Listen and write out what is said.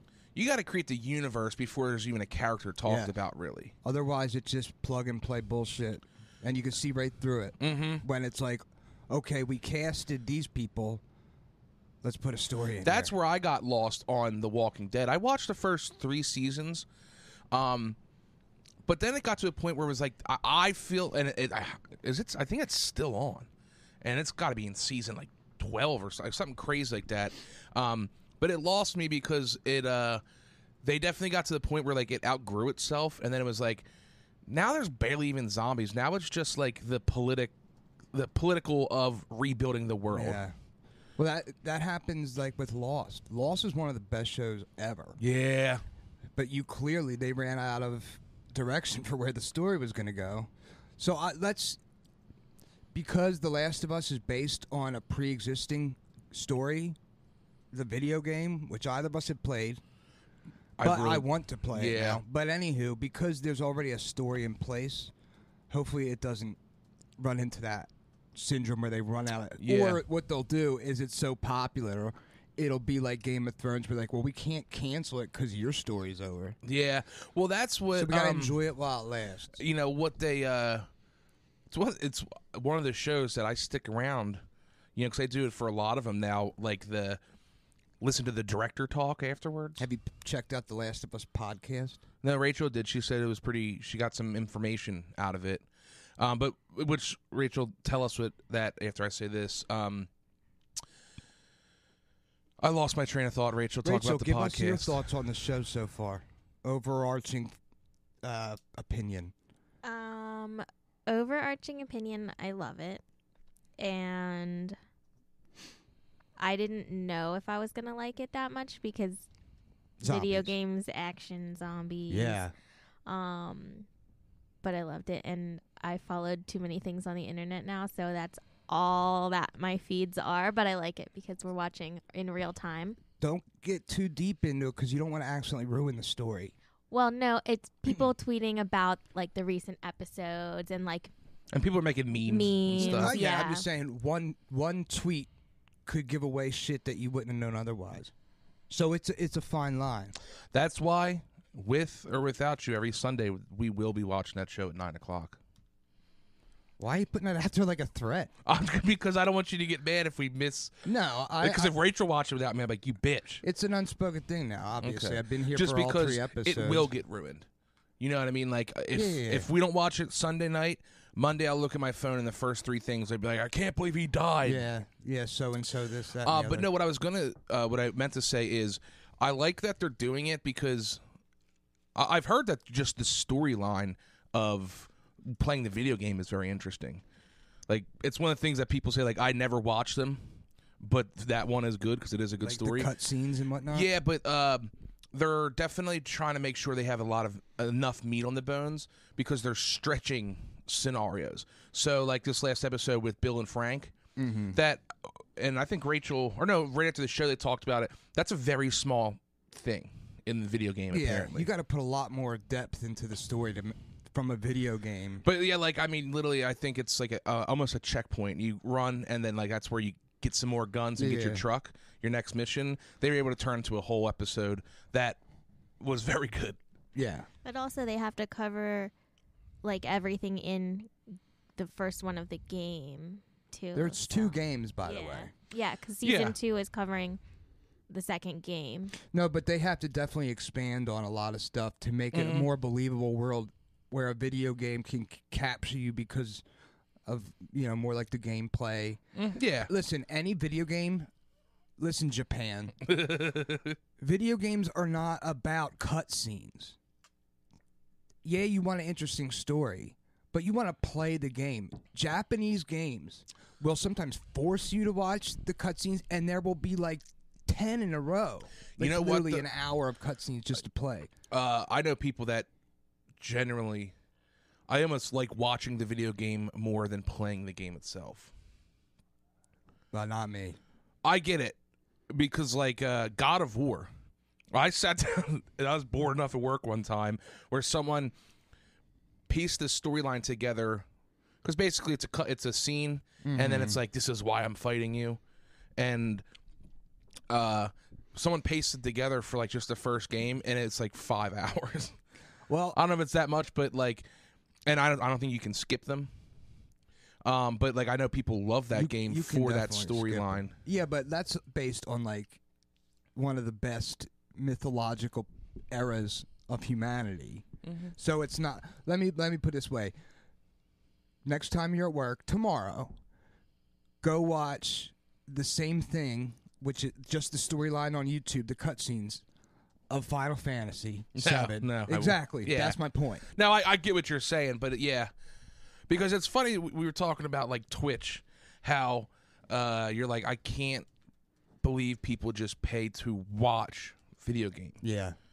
You got to create the universe before there's even a character talked Yeah. about, really. Otherwise, it's just plug and play bullshit, and you can see right through it. Mm-hmm. When it's like, okay, we casted these people. Let's put a story in. That's there. where I got lost on The Walking Dead. I watched the first three seasons, um, but then it got to a point where it was like I, I feel, and it, it I, is it. I think it's still on, and it's got to be in season like twelve or so- something crazy like that. Um, but it lost me because it. Uh, they definitely got to the point where like it outgrew itself, and then it was like now there's barely even zombies. Now it's just like the politic, the political of rebuilding the world. Yeah. Well, that that happens like with Lost. Lost is one of the best shows ever. yeah. But you clearly they ran out of direction for where the story was going to go. So I, let's because The Last of Us is based on a pre-existing story, the video game, which either of us had played. I But I, really- want to play it Yeah. now. But anywho, because there's already a story in place, hopefully it doesn't run into that syndrome where they run out of Yeah. Or what they'll do is it's so popular, it'll be like Game of Thrones, where like, well, we can't cancel it because your story's over. Yeah. Well, that's what So we gotta um, enjoy it while it lasts. you know what they uh it's one, it's one of the shows that I stick around, you know, cuz I do it for a lot of them now like the listen to the director talk afterwards. Have you p- checked out the Last of Us podcast? No, Rachel did. She said it was pretty she got some information out of it. Um but which Rachel tell us what that after I say this. Um I lost my train of thought, Rachel. Talk Rachel, about the give podcast. us your thoughts on the show so far. Overarching uh, opinion. Um, overarching opinion, I love it. And I didn't know if I was going to like it that much because video Zombies. games, action, zombies. Yeah. Um, but I loved it. And I followed too many things on the internet now. So that's all that my feeds are. But I like it because we're watching in real time. don't get too deep into it because you don't want to accidentally ruin the story. Well, no, it's people tweeting about like the recent episodes and like And people are making memes. Memes. And Uh, stuff. Not yet, yeah. I'm just saying one one tweet could give away shit that you wouldn't have known otherwise. So it's a, it's a fine line. That's why, with or without you, every Sunday we will be watching that show at nine o'clock. Why are you putting that out there like a threat? because I don't want you to get mad if we miss. No, I, Because I- if Rachel watched it without me, I'm like, you bitch. it's an unspoken thing now. Obviously, I've been here just for because all three episodes. it will get ruined. You know what I mean? Like if Yeah, yeah, yeah. if we don't watch it Sunday night, Monday I'll look at my phone and the first three things I'd be like, I can't believe he died. yeah, yeah. So and so this that. and Uh, the but other. no, what I was gonna, uh, what I meant to say is, I like that they're doing it because I- I've heard that just the storyline of playing the video game is very interesting. Like it's one of the things that people say, like I never watch them, but that one is good because it is a good like story. the cut scenes and whatnot. Yeah, but um they're definitely trying to make sure they have a lot of enough meat on the bones because they're stretching scenarios. So, like this last episode with Bill and Frank, Mm-hmm. that, and I think Rachel, or no, right after the show, they talked about it. That's a very small thing in the video game, yeah. apparently. You got to put a lot more depth into the story to, m- from a video game. But yeah, like I mean, literally, I think it's like a, uh, almost a checkpoint. You run, and then like that's where you get some more guns and get your Yeah. truck. Your next mission, they were able to turn into a whole episode that was very good. Yeah, But also, they have to cover like everything in the first one of the game too. there's so- two games by yeah. the way. Yeah, because Yeah. season two is covering the second game. No, but they have to definitely expand on a lot of stuff to make it a more believable world where a video game can c- capture you because of you know more like the gameplay. Yeah. Listen, any video game. Listen, Japan. video games are not about cutscenes. Yeah, you want an interesting story, but you want to play the game. Japanese games will sometimes force you to watch the cutscenes, and there will be like ten in a row. You Like, know what literally the- an hour of cutscenes just to play. Uh, I know people that generally, I almost like watching the video game more than playing the game itself. Well, not me. I get it because like uh, God of War, I sat down and I was bored enough at work one time where someone pieced this storyline together because basically it's a cut, it's a scene and then it's like this is why I'm fighting you, and uh, someone pasted it together for like just the first game and it's like five hours. Well, I don't know if it's that much, but like, and I don't, I don't think you can skip them. Um, but like I know people love that You- game you can for that definitely skip it. storyline. yeah, but that's based on like one of the best mythological eras of humanity. So it's not. Let me let me put it this way. Next time you're at work tomorrow, go watch the same thing, which is just the storyline on YouTube, the cutscenes of Final Fantasy Seven. no, I won't. exactly. Yeah. That's my point. Now I, I get what you're saying, but yeah, because it's funny we we were talking about like Twitch, how uh, you're like I can't believe people just pay to watch video games, Yeah,